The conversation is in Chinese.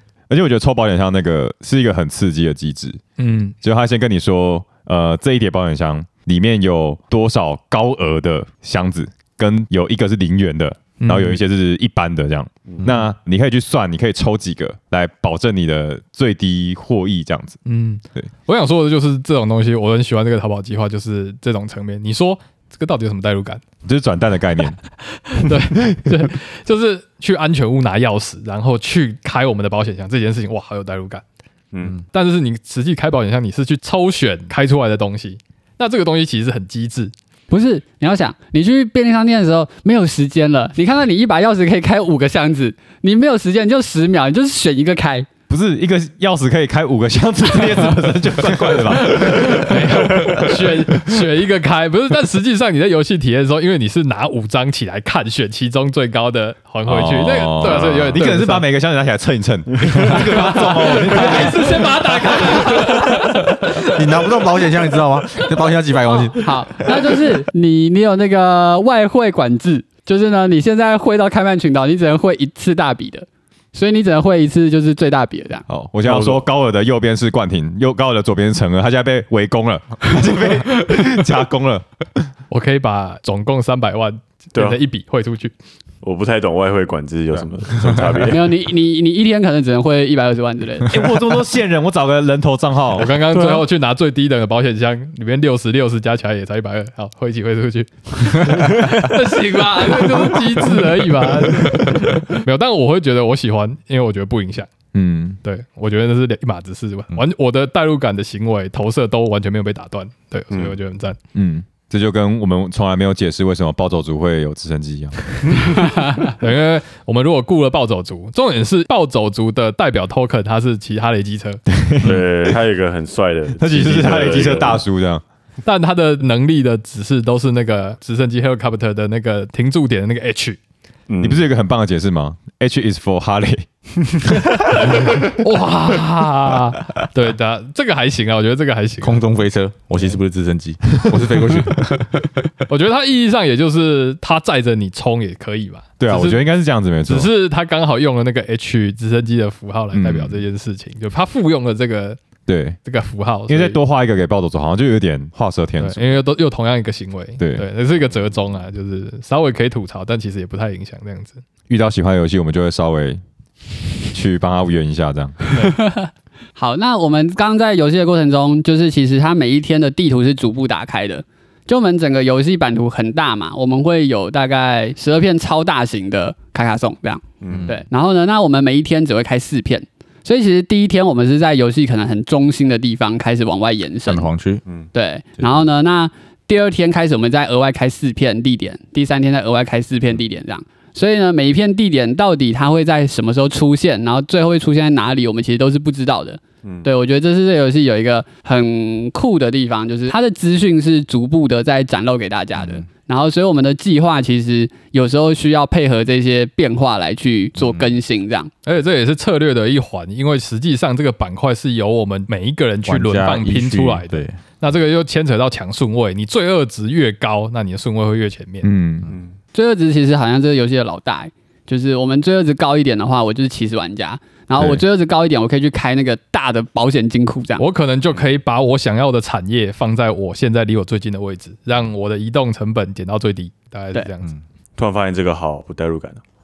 而且我觉得抽保险箱那个是一个很刺激的机制，嗯，就他先跟你说，呃，这一叠保险箱里面有多少高额的箱子，跟有一个是零元的，嗯然后有一些是一般的这样。那你可以去算，你可以抽几个来保证你的最低获益这样子。嗯，对，我想说的就是这种东西，我很喜欢这个淘宝计划，就是这种层面。你说这个到底有什么代入感？这是转蛋的概 念，就是去安全屋拿钥匙，然后去开我们的保险箱这件事情，哇，好有代入感。嗯，但是你实际开保险箱，你是去抽选开出来的东西，那这个东西其实很机智，不是你要想，你去便利商店的时候没有时间了，你看到你一把钥匙可以开五个箱子，你没有时间你就十秒，你就是选一个开。不是一个钥匙可以开五个箱子，这件事本身就怪怪的吧？没有 选选一个开，不是，但实际上你在游戏体验的时候，因为你是拿五张起来看，选其中最高的还 回去，那个对啊，所以有点哦你可能是把每每个箱子拿起来称一称，这个要中哦。还是先把它打开，你拿不到保险箱，你知道吗？那保险箱几百公斤，好，那就是你你有那个外汇管制，就是呢，你现在会到开曼群岛，你只能会一次大笔的，所以你只能会一次就是最大笔的这样。好，我想说高尔的右边是冠廷，右高尔的左边是陈恩，他现在被围攻了，他现在被夹攻了。我可以把总共三百万对变啊成一笔汇出去。我不太懂外汇管制有什么什么差别。没有你你你一天可能只能会一百二十万之类的。哎、我这么多线人，我找个人头账号我。刚刚最后去拿最低等的保险箱，里面六十六十加起来也才一百二，好，汇一起汇出去，这行吧？这就是机制而已嘛。没有，但我会觉得我喜欢，因为我觉得不影响。嗯，对，我觉得那是两一码子事吧。完，我的代入感的行为投射都完全没有被打断，对，所以我觉得很赞。嗯， 这就跟我们从来没有解释为什么暴走族会有直升机一样。对，因为我们如果雇了暴走族，重点是暴走族的代表 token 它是骑哈雷机车，对，他有一个很帅 的，他 其实是他的机车大叔这样。但它的能力的指示都是那个直升机 helicopter 的那个停驻点的那个 H。嗯，你不是有一个很棒的解释吗？H is for 哈雷。哇，对的，这个还行啊，我觉得这个还行。空中飞嗯车，我其实不是直升机， 我是飞 过去。我觉得它意义上也就是它载着你冲也可以吧。对啊，只我是觉得应该是这样子没错。只是它刚好用了那个 H 直升机的符号来代表这件事情，就它复用了这个对，这个符号，因为再在多画一个给暴走族，好像就有点画蛇添足。对，因为都又同样一个行为，对对，这是一个折中啊，就是稍微可以吐槽，但其实也不太影响这样子。遇到喜欢的游戏，我们就会稍微去帮他圆一下这样。好，那我们刚刚在游戏的过程中，就是其实它每一天的地图是逐步打开的。就我们整个游戏版图很大嘛，我们会有大概十二片超大型的卡卡颂这样。嗯，对，然后呢，那我们每一天只会开四片，所以其实第一天我们是在游戏可能很中心的地方开始往外延伸蛋。黄区，嗯对，然后呢，那第二天开始我们再额外开四片地点，第三天再额外开四片地点这样。所以呢，每一片地点到底它会在什么时候出现，然后最后会出现在哪里，我们其实都是不知道的。嗯对，我觉得这是这游戏有一个很酷的地方，就是它的资讯是逐步的在展露给大家的。然后，所以我们的计划其实有时候需要配合这些变化来去做更新，这样。而且这也是策略的一环，因为实际上这个板块是由我们每一个人去轮玩放家依拼序出嗯来的，对，那这个又牵扯到抢顺位，你罪恶值越高，那你的顺位会越前面。嗯，嗯，罪恶值其实好像这个游戏的老大欸、就是我们罪恶值高一点的话，我就是骑士玩家。然后我对罪恶值高一点，我可以去开那个大的保险金库，这样。我可能就可以把我想要的产业放在我现在离我最近的位置，让我的移动成本减到最低，大概是对这样子。突然发现这个好不代入感啊